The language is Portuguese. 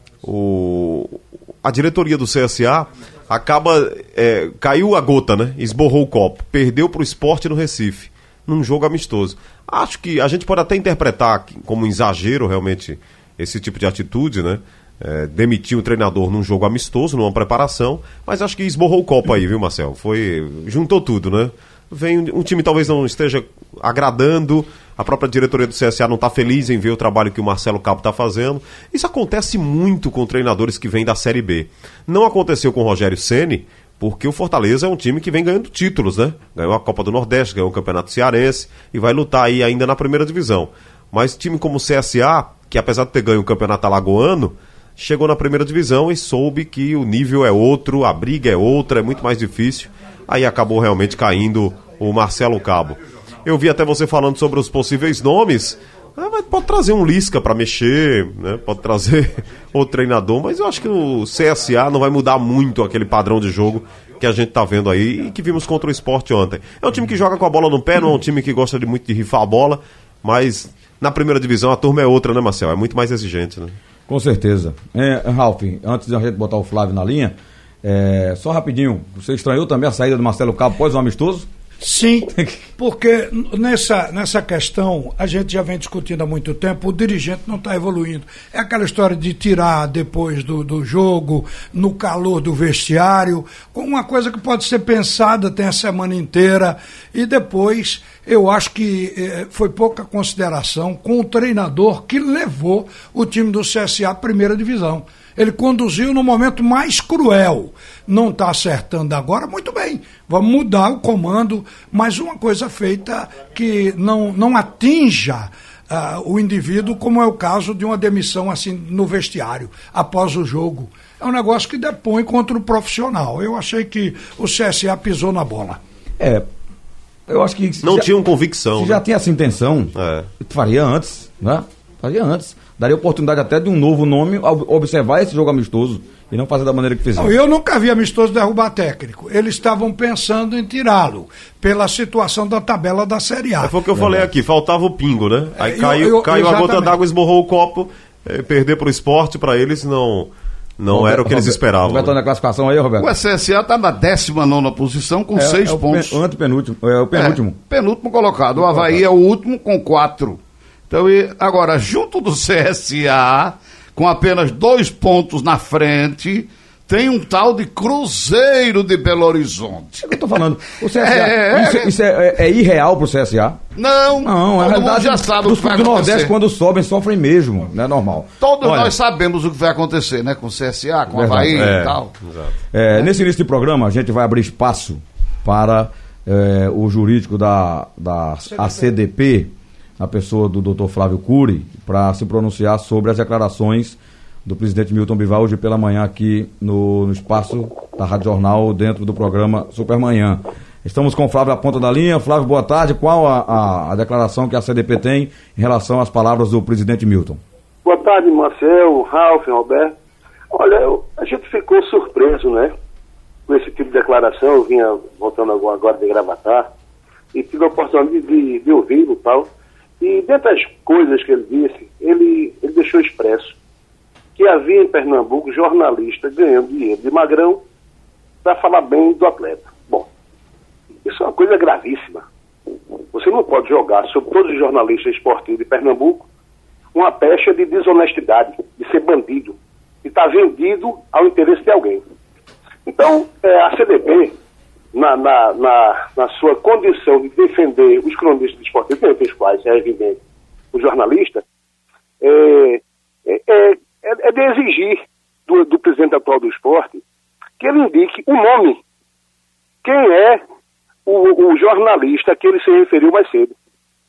o, a diretoria do CSA acaba. É, caiu a gota, né? Esborrou o copo. Perdeu para o esporte no Recife, num jogo amistoso. Acho que a gente pode até interpretar como um exagero realmente esse tipo de atitude, né? é, demitir o treinador num jogo amistoso, numa preparação, mas acho que esborrou o copo aí, viu, Marcel? Foi. juntou tudo, né? Vem um time talvez não esteja agradando, a própria diretoria do CSA não está feliz em ver o trabalho que o Marcelo Cabo está fazendo. Isso acontece muito com treinadores que vêm da Série B. Não aconteceu com o Rogério Ceni, porque o Fortaleza é um time que vem ganhando títulos, né? Ganhou a Copa do Nordeste, ganhou o Campeonato Cearense e vai lutar aí ainda na primeira divisão. Mas time como o CSA, que apesar de ter ganho o Campeonato Alagoano, chegou na primeira divisão e soube que o nível é outro, a briga é outra, é muito mais difícil. Aí acabou realmente caindo o Marcelo Cabo. Eu vi até você falando sobre os possíveis nomes. Ah, pode trazer um Lisca para mexer, né? pode trazer outro treinador, mas eu acho que o CSA não vai mudar muito aquele padrão de jogo que a gente tá vendo aí e que vimos contra o esporte ontem. É um time que joga com a bola no pé, não é um time que gosta de muito de rifar a bola, mas na primeira divisão a turma é outra, né, Marcel? É muito mais exigente, né? Com certeza. É, Ralf, antes a gente botar o Flávio na linha, é, só rapidinho, você estranhou também a saída do Marcelo Cabo após o amistoso? Sim, porque nessa, nessa questão a gente já vem discutindo há muito tempo, o dirigente não está evoluindo. É aquela história de tirar depois do, do jogo, no calor do vestiário, com uma coisa que pode ser pensada tem a semana inteira, e depois eu acho que eh, foi pouca consideração com o treinador que levou o time do CSA à primeira divisão. Ele conduziu no momento mais cruel. Não está acertando agora, muito bem. Vamos mudar o comando, mas uma coisa feita que não, não atinja uh, o indivíduo, como é o caso de uma demissão assim no vestiário, após o jogo. É um negócio que depõe contra o profissional. Eu achei que o CSA pisou na bola. É. Eu acho que. Não já, tinham convicção. Se né? já tinha essa intenção, é. faria antes, né? Faria antes daria oportunidade até de um novo nome observar esse jogo amistoso e não fazer da maneira que fizeram. eu nunca vi amistoso derrubar técnico. Eles estavam pensando em tirá-lo pela situação da tabela da Série A. É, foi o que eu é falei aqui, faltava o pingo, né? Aí caiu, eu, eu, caiu a gota d'água, esborrou o copo, é, perder para o esporte, para eles não... Não Roberto, era o que eles esperavam. Roberto, né? na classificação aí, Roberto? O CSA está na 19 posição com 6 é, é pontos. O antepenúltimo. É o penúltimo. É, penúltimo colocado. O Havaí é o último com 4. Então, e agora, junto do CSA, com apenas dois pontos na frente, tem um tal de Cruzeiro de Belo Horizonte. É o que eu tô falando. O CSA, é, isso, é, isso é, é, irreal pro CSA? Não, não, é verdade. já sabe o que vai do Nordeste, quando sobem, sofrem mesmo, não é normal. Todos Olha, nós sabemos o que vai acontecer, né? Com o CSA, com o Havaí é, e tal. É, nesse início de programa, a gente vai abrir espaço para é, o jurídico da, da ACDP na pessoa do Dr. Flávio Cury, para se pronunciar sobre as declarações do presidente Milton Bivar hoje pela manhã aqui no, no espaço da Rádio Jornal, dentro do programa Supermanhã. Estamos com o Flávio à ponta da linha. Flávio, boa tarde. Qual a, a, a, declaração que a CDP tem em relação às palavras do presidente Milton? Boa tarde, Marcel, Ralf, Roberto. Olha, eu, a gente ficou surpreso, né? Com esse tipo de declaração. Eu vinha voltando agora de gravatar e tive a oportunidade de, de ouvi-lo e tal. E dentre as coisas que ele disse, ele, ele deixou expresso que havia em Pernambuco jornalista ganhando dinheiro de magrão para falar bem do atleta. Bom, isso é uma coisa gravíssima. Você não pode jogar sobre todos os jornalistas esportivos de Pernambuco uma pecha de desonestidade, de ser bandido, de estar tá vendido ao interesse de alguém. Então, é, a CDP, na, na, na, na, sua condição de defender os cronistas esportivos, entre os quais é evidente o jornalista, é, é, é é, é de exigir do, do presidente atual do esporte que ele indique o nome. Quem é o, o, jornalista a que ele se referiu mais cedo?